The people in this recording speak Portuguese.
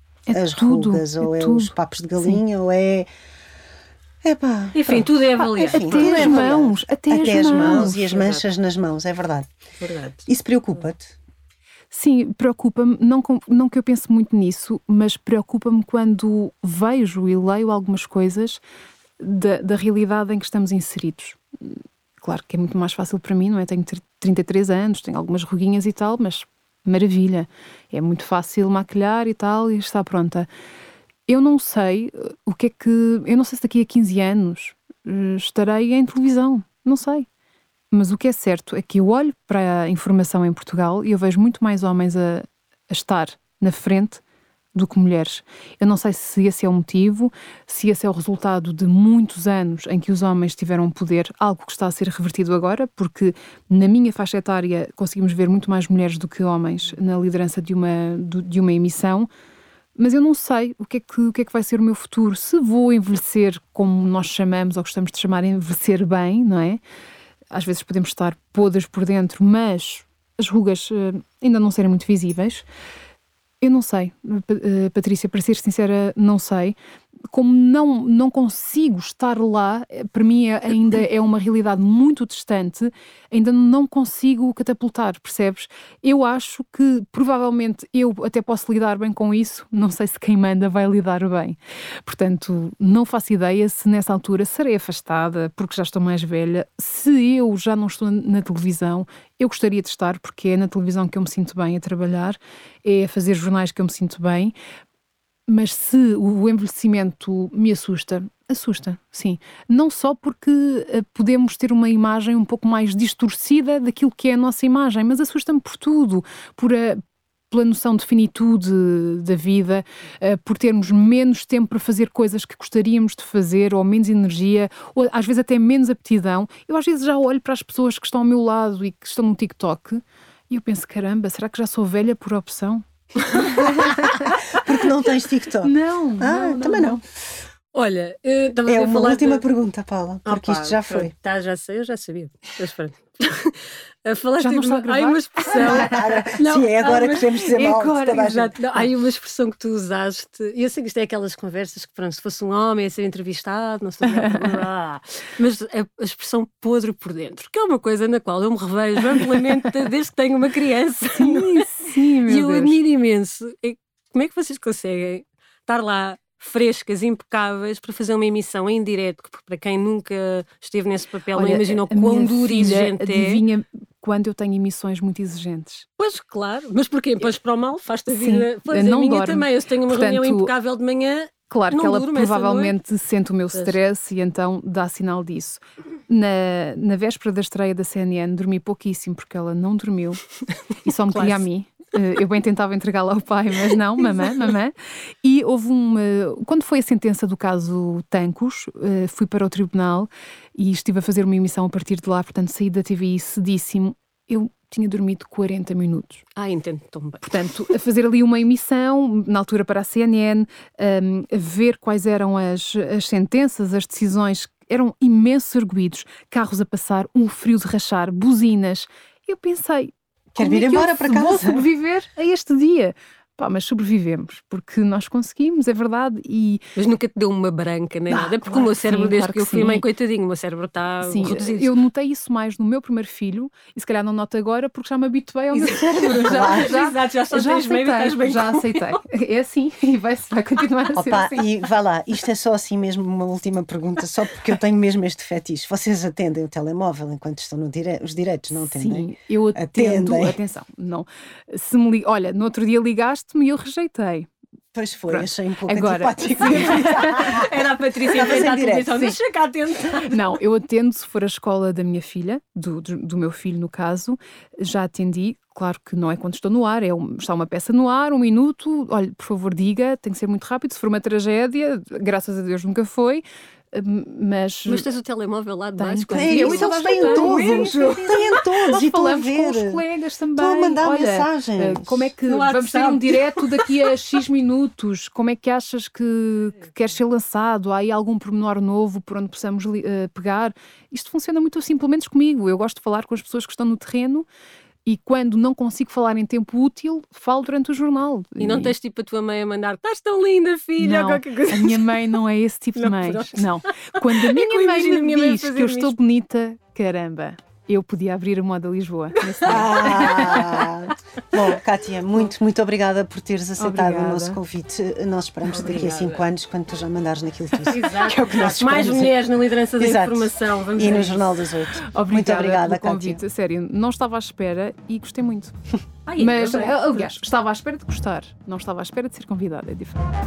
é as tudo, rugas, é ou é, os papos de galinha, Sim. ou é. Epá, enfim, tudo é avaliado. Enfim, até as é mãos, até, até as, mãos. mãos. e as manchas nas mãos, é verdade. verdade. Isso preocupa-te? Sim, preocupa-me, não, não que eu pense muito nisso, mas preocupa-me quando vejo e leio algumas coisas da, da realidade em que estamos inseridos. Claro que é muito mais fácil para mim, não é? Tenho 33 anos, tenho algumas ruguinhas e tal, mas maravilha. É muito fácil maquilhar e tal e está pronta. Eu não sei uh, o que é que. Eu não sei se daqui a 15 anos uh, estarei em televisão. Não sei. Mas o que é certo é que eu olho para a informação em Portugal e eu vejo muito mais homens a, a estar na frente do que mulheres. Eu não sei se esse é o motivo, se esse é o resultado de muitos anos em que os homens tiveram poder, algo que está a ser revertido agora, porque na minha faixa etária conseguimos ver muito mais mulheres do que homens na liderança de uma, de uma emissão. Mas eu não sei o que, é que, o que é que vai ser o meu futuro. Se vou envelhecer como nós chamamos, ou gostamos de chamar envelhecer bem, não é? às vezes podemos estar podres por dentro, mas as rugas uh, ainda não serem muito visíveis. Eu não sei, uh, Patrícia, para ser sincera, não sei como não, não consigo estar lá, eh, para mim é, ainda é uma realidade muito distante, ainda não consigo catapultar, percebes? Eu acho que provavelmente eu até posso lidar bem com isso, não sei se quem manda vai lidar bem. Portanto, não faço ideia se nessa altura serei afastada, porque já estou mais velha. Se eu já não estou na televisão, eu gostaria de estar, porque é na televisão que eu me sinto bem a trabalhar, é a fazer jornais que eu me sinto bem, mas se o envelhecimento me assusta, assusta, sim. Não só porque uh, podemos ter uma imagem um pouco mais distorcida daquilo que é a nossa imagem, mas assusta-me por tudo, por a, pela noção de finitude da vida, uh, por termos menos tempo para fazer coisas que gostaríamos de fazer, ou menos energia, ou às vezes até menos aptidão. Eu às vezes já olho para as pessoas que estão ao meu lado e que estão no TikTok e eu penso: caramba, será que já sou velha por opção? Porque não tens TikTok? Não. Ah, não, também não. não. Olha, é uma última de... pergunta, Paula, porque isto já foi. Tá, já sei, eu já sabia. Mas pronto. Falaste já não está uma, há uma expressão. não, Sim, é agora que temos de dizer é mal. Agora, exato. Não, há uma expressão que tu usaste, e eu sei que isto é aquelas conversas que, pronto, se fosse um homem a ser entrevistado, não sei mas a, a, expressão podre por dentro, que é uma coisa na qual eu me revejo amplamente desde que tenho uma criança. Sim, sim, meu E eu admiro imenso. Como é que vocês conseguem estar lá frescas, impecáveis, para fazer uma emissão em direto, que para quem nunca esteve nesse papel Olha, não imaginou quão duro e exigente adivinha é. quando eu tenho emissões muito exigentes. Pois, claro. Mas porquê? Pois para o mal, faz-te a vida. Pois, não a minha dorme. também. Eu tenho uma Portanto, reunião impecável de manhã, Claro não que ela provavelmente sente o meu stress e então dá sinal disso. Na, na véspera da estreia da CNN dormi pouquíssimo porque ela não dormiu e só me queria a mim eu bem tentava entregá-la ao pai, mas não, mamã, mamã. E houve uma. Quando foi a sentença do caso Tancos, eh, fui para o tribunal e estive a fazer uma emissão a partir de lá, portanto saí da TVI cedíssimo. Eu tinha dormido 40 minutos. Ah, entendo tão bem. Portanto, a fazer ali uma emissão, na altura para a CNN, um, a ver quais eram as, as sentenças, as decisões, eram imensos arguídos, carros a passar, um frio de rachar, buzinas. Eu pensei, Quero ir é embora para casa. Vou sobreviver a este dia. Pá, mas sobrevivemos, porque nós conseguimos, é verdade. E... Mas nunca te deu uma branca nem ah, nada, porque claro o meu cérebro, sim, desde claro que, eu fui mãe, coitadinho, o meu cérebro está sim, reduzido. Eu notei isso mais no meu primeiro filho, e se calhar não noto agora, porque já me habituei ao meu cérebro. Já, já, Exato, já, só já aceitei, bem, bem já aceitei. É assim, e vai, vai continuar a ser Opa, assim. E vá lá, isto é só assim mesmo uma última pergunta, só porque eu tenho mesmo este fetiche. Vocês atendem o telemóvel enquanto estão no dire... os direitos, não atendem? Sim, eu atendo, atendem. atenção, não. Se me li... Olha, no outro dia ligaste-me e eu rejeitei. Pois foi, Pronto. achei um pouco Agora, antipático. Era a Patrícia a televisão, deixa cá atento. Não, eu atendo se for a escola da minha filha, do, do, do, meu filho no caso, já atendi, claro que não é quando estou no ar, é um, está uma peça no ar, um minuto, olha, por favor diga, tem que ser muito rápido, se for uma tragédia, graças a Deus nunca foi, mas, mas tens o telemóvel lá de baixo? Tem, eu, eles têm todos. Têm todos. E falamos com os colegas também. Estão a mandar Olha, mensagens. Eh, como é que vamos ter um direto daqui a X minutos? Como é que achas que, que quer ser lançado? Há aí algum pormenor novo por onde possamos uh, pegar? Isto funciona muito assim, pelo menos comigo. Eu gosto de falar com as pessoas que estão no terreno e quando não consigo falar em tempo útil, falo durante o jornal. E não tens tipo a tua mãe a mandar estás tão linda, filha, não, A minha mãe não é esse tipo de mãe. Não. Quando a minha mãe me diz que eu estou bonita, caramba, eu podia abrir a Moda Lisboa. Ah, bom, Kátia, muito, muito obrigada por teres aceitado obrigada. o nosso convite. Nós esperamos obrigada. daqui a cinco anos, quando tu já mandares naquilo tudo. Exato. Que é o que nós Mais mulheres na liderança da Exato. informação. Vamos e no Jornal das Oito. Obrigada muito obrigada, pelo convite. Kátia. Sério, não estava à espera e gostei muito. Ai, Mas, aliás, estava à espera de gostar, não estava à espera de ser convidada, é diferente.